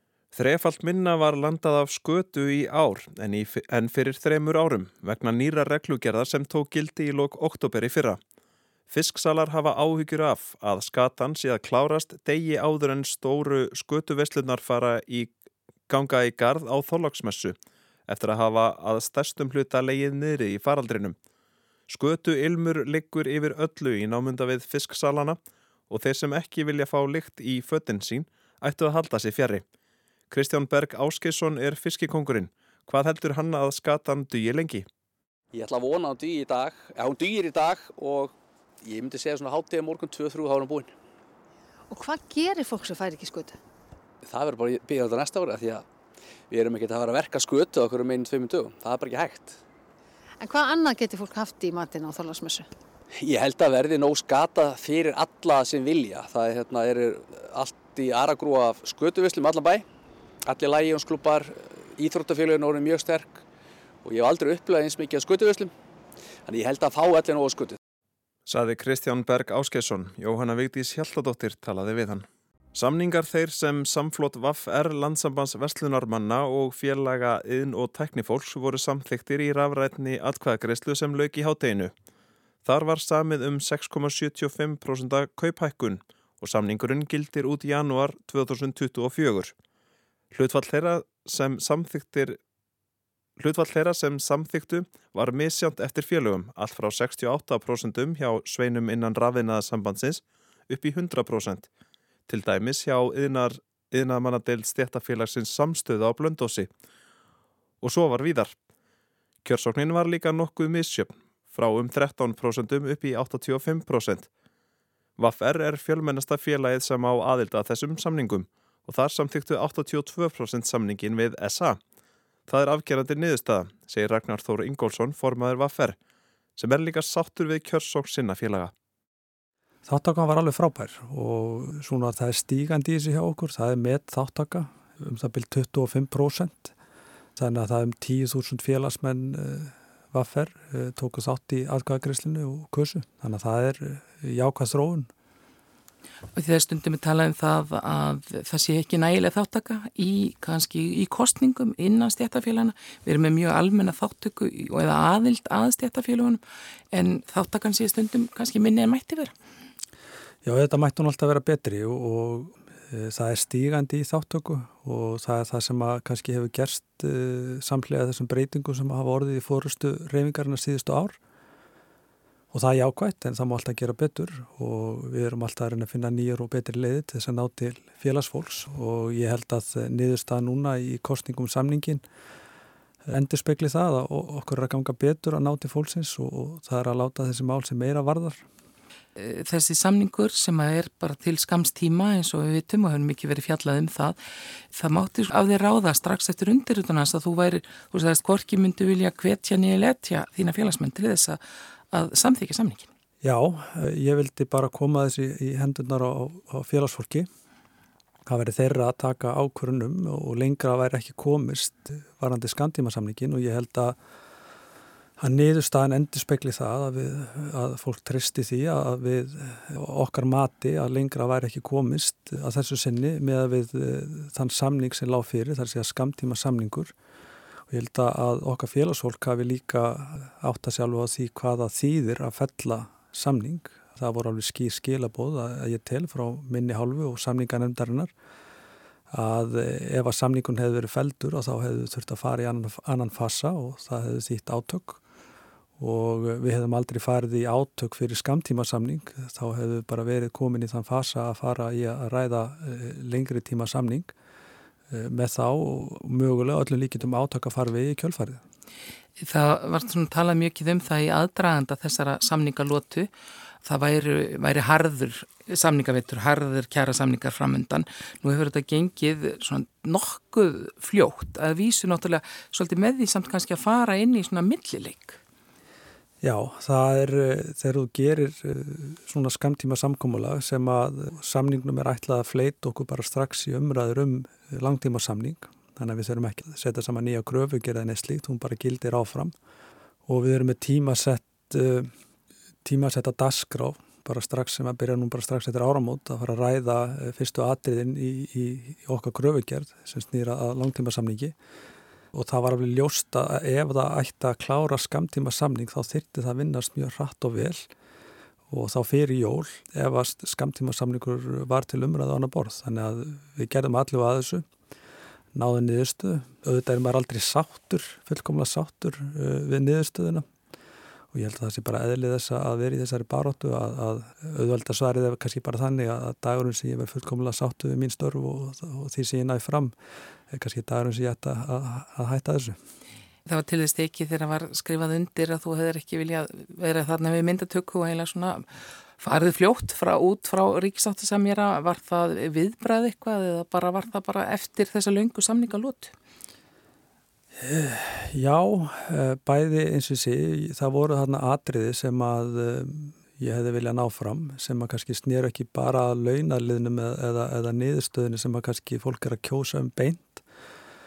Þrefalt minna var landað af skötu í ár en, í, en fyrir þremur árum vegna nýra reglugerðar sem tók gildi í lok oktoberi fyrra. Fisksalar hafa áhyggjur af að skatan sé að klárast degi áður en stóru skötuveslunar fara í ganga í gard á þólagsmessu eftir að hafa að stærstum hluta leið niðri í faraldrinum. Skötu ilmur liggur yfir öllu í námunda við fisksalana og þeir sem ekki vilja fá lykt í föttin sín ættu að halda sér fjari. Kristján Berg Áskeisson er fiskikongurinn. Hvað heldur hann að skatan dýi lengi? Ég ætla að vona að hún dýi í dag. Já, hún dýir í dag og ég myndi segja svona háttegja morgun 2-3 þá er hún búinn. Og hvað gerir fólk sem fær ekki skötu? Það verður bara byggja þetta næsta ári því að við erum ekki að vera að verka skötu okkur um einu tveimum dögum. Það er bara ekki hægt. En hvað annað getur fólk haft í matin á þorlarsmessu? Ég held að verði nóg skata fyrir alla sem vilja. Það er, hérna, er allt í aragrú af skötuvislum allan bæ allir lægjónsklubbar, íþróttafélagin voru mjög sterk og ég hef aldrei upplegað eins mikið að skutuvislum þannig ég held að fá allir nógu skutu. Saði Kristján Berg Áskesson, Jóhanna Vigdís Hjalladóttir talaði við hann. Samningar þeir sem samflót VAF-R landsambands vestlunarmanna og félaga yðn og teknifólks voru samþyktir í rafrætni atkvæðagreyslu sem lög í hátteginu. Þar var samið um 6,75% kauphækkun og samningurinn gildir út í janúar 2024. Hlutfall þeirra sem samþyktir Hlutfall þeirra sem samþyktu var misjánt eftir félögum, allt frá 68% hjá sveinum innan rafinnaðarsambandsins upp í 100%, til dæmis hjá yðnaðmannadeild stéttafélagsins samstöða á blöndósi. Og svo var víðar. Kjörsóknin var líka nokkuð misjöfn, frá um 13% upp í 85%. VAF-R er fjölmennasta félagið sem á aðilda þessum samningum og þar samþyktu 82% samningin við SA. Það er afgerandi niðurstaða, segir Ragnar Þóru Ingólfsson, formaður Vaffer, sem er líka sáttur við kjörsóks sinna félaga. Þáttaka var alveg frábær og svona það er stígandi í þessi hjá okkur, það er með þáttaka um það byrj 25%, þannig að það er um 10.000 félagsmenn uh, Vaffer uh, tóku þátt í aðgæðagrislinu og kursu, þannig að það er uh, jákvæðs róun og því það stundum við talað um það að það sé ekki nægilega þáttaka í kannski í kostningum innan stjættafélagana. Við erum með mjög almenna þáttöku og eða aðild að stjættafélagunum en þáttakan sé stundum kannski minni en mætti vera. Já, þetta mætti hún alltaf vera betri og, og e, það er stígandi í þáttöku og það er það sem kannski hefur gerst e, samlega þessum breytingum sem hafa orðið í fórustu reyfingarna síðustu ár og það er jákvægt en það má alltaf gera betur og við erum alltaf að reyna að finna nýjur og betri leiði til þess að ná til félagsfólks og ég held að niðurstað núna í kostningum samningin endur spekli það að okkur er að ganga betur að ná til fólksins og það er að láta þessi mál sem meira varðar. Eh, þessi samningur sem er bara til skamstíma eins og við vitum og hefum ekki verið fjallað um það, það mátti af því ráða strax eftir undirrutunans að þú væri, þú sagðist, hvorki myndu vilja hvetja nýja letja þína félagsmenn til þess að að samþykja samningin. Já, ég vildi bara koma þessi í hendunar á, á félagsfólki. Það veri þeirra að taka ákvörunum og lengra væri ekki komist varandi skandímasamningin og ég held að að niðurstaðan endur spekli það að, við, að fólk tristi því að við okkar mati að lengra væri ekki komist að þessu sinni með að við þann samning sem lág fyrir, þar sé að skamtíma samningur og ég held að okkar félagsfólk hafi líka átt að sjálfa á því hvaða þýðir að fella samning. Það voru alveg skýr skilabóð að ég tel frá minni hálfu og samninganemdarinnar að ef að samningun hefði verið feldur og þá hefði þurft að fara í annan, annan fasa og það hefði þýtt átök. Og við hefðum aldrei farið í átök fyrir skamtíma samning þá hefðu bara verið komin í þann fasa að fara í að ræða eh, lengri tíma samning. Eh, með þá og mögulega öllum líkitum átaka farfið í kjölfarið. Það var svona talað mjög um það í aðdraganda þessara samningalótu. Það væri, væri harður samningavettur, harður kjara samningar framundan. Nú hefur þetta gengið svona nokkuð fljótt að vísu náttúrulega svolítið með því samt kannski að fara inn í svona millileik. Já, það er eh, þegar þú gerir eh, svona skamtíma samkómulag sem að samningnum er ætlað að fleita okkur bara strax í umræður um langtíma samning þannig að við þurfum ekki að setja saman nýja gröfu gera það neitt slíkt, hún bara gildir áfram. Og við erum með tímasett eh, tímasett að dasgrá bara strax sem að byrja nú bara strax eftir áramót að fara að ræða fyrstu atriðin í, í, í okkar gröfugerð sem snýra að langtíma samningi og það var alveg ljóst að ef það ætti að klára skamtíma samning þá þyrti það vinnast mjög hratt og vel. Og þá fyrir jól ef að skamtíma samningur var til umræðu á annar borð. Þannig að við gerðum allir að þessu náðu niðurstu auðvitað er maður aldrei sáttur fullkomlega sáttur uh, við niðurstöðuna og ég held að það sé bara eðlið þess að vera í þessari baróttu að, að auðvöldasvarið er kannski bara þannig að dagurinn sem ég verð fullkomlega sáttu við mín störf og, og því sem ég næði fram er kannski dagurinn sem ég ætta að, að hætta þessu. Það var til þess ekki þegar það var skrifað undir að þú hefur ekki viljað vera þarna við myndatöku og heila svona farið fljótt frá út frá ríkisáttu samjara, var það viðbræð eitthvað eða bara var það bara eftir þessa löngu samningalótu? Já, eh, bæði eins og sé, það voru þarna atriði sem að eh, ég hefði viljað ná fram sem að kannski snýra ekki bara launaliðnum eða, eða niðurstöðinu sem að kannski fólk er að kjósa um beint